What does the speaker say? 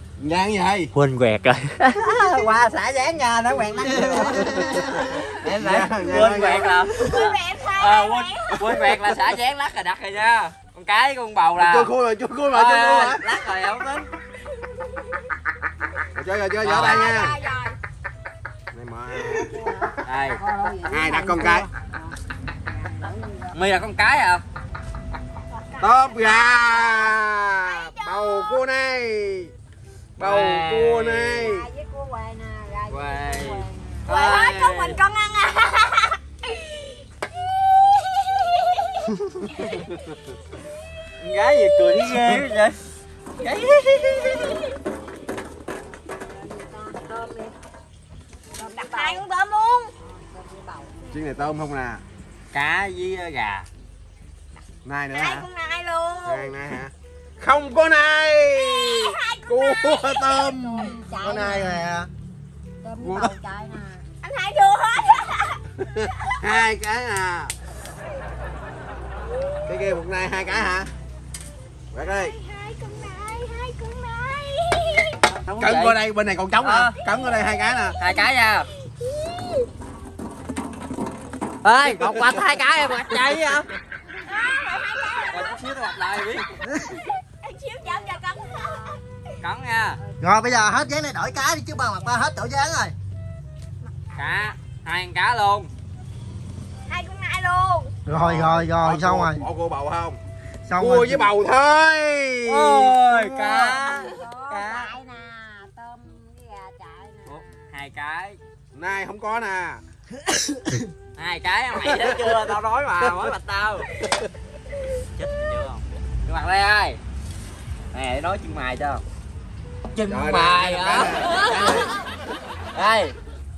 nhang gì quên quẹt rồi. Qua xả dán nha nó quẹt lắc em Dạ, lại dạ, quên dạ. quẹt là thay ờ ra quên quên quẹt là xả dán lắc rồi đặt rồi nha. Con cái con bầu là chưa khui rồi chưa khui rồi chưa khui rồi. Lắc rồi không tính. Rồi chơi rồi chơi vỗ tay nha. này mà. Đây. Ai đặt con cái? Mi là con cái à? Tôm gà. Bầu cua này bầu Wow. cua này. Gà với cua quay nè gà với cua nè. Hết con mình con ăn à. con gái gì cười thấy ghê quá vậy tôm Đặt hai con tôm luôn. Chiếc này tôm không nè. Cá với gà. Nai nữa Hai hả? con nai luôn. Nai nai hả? Không có nai cua tôm. con này nè. tôm bầu chạy nè Anh hai thua hết. Hai cái à. Cái kia một nai hai cái hả? Quẹt đi. Hai Hai vậy. qua đây bên này còn trống nè. Cấn qua đây hai cái nè. Hai cái nha. Ê một quạt hai cái em quạt chạy vậy hả? Rồi chút xíu lại biết cắn nha. Rồi bây giờ hết dán này đổi cái đi chứ ba mặt ba hết chỗ dán rồi. Cá hai con cá luôn. Hai con nai luôn. Rồi rồi rồi xong rồi. bỏ cua bầu không? Xong cua rồi. với bầu thôi. Ôi cá. Đó, cá. chạy nè tôm với gà chạy nè. Ủa, hai cái. Nai không có nè. Hai cái mày thấy chưa? Tao nói mà mới bạch tao. Chết chưa? Không mặt đây ai? Nè để nói chân mày cho chân đây, hả? Đây,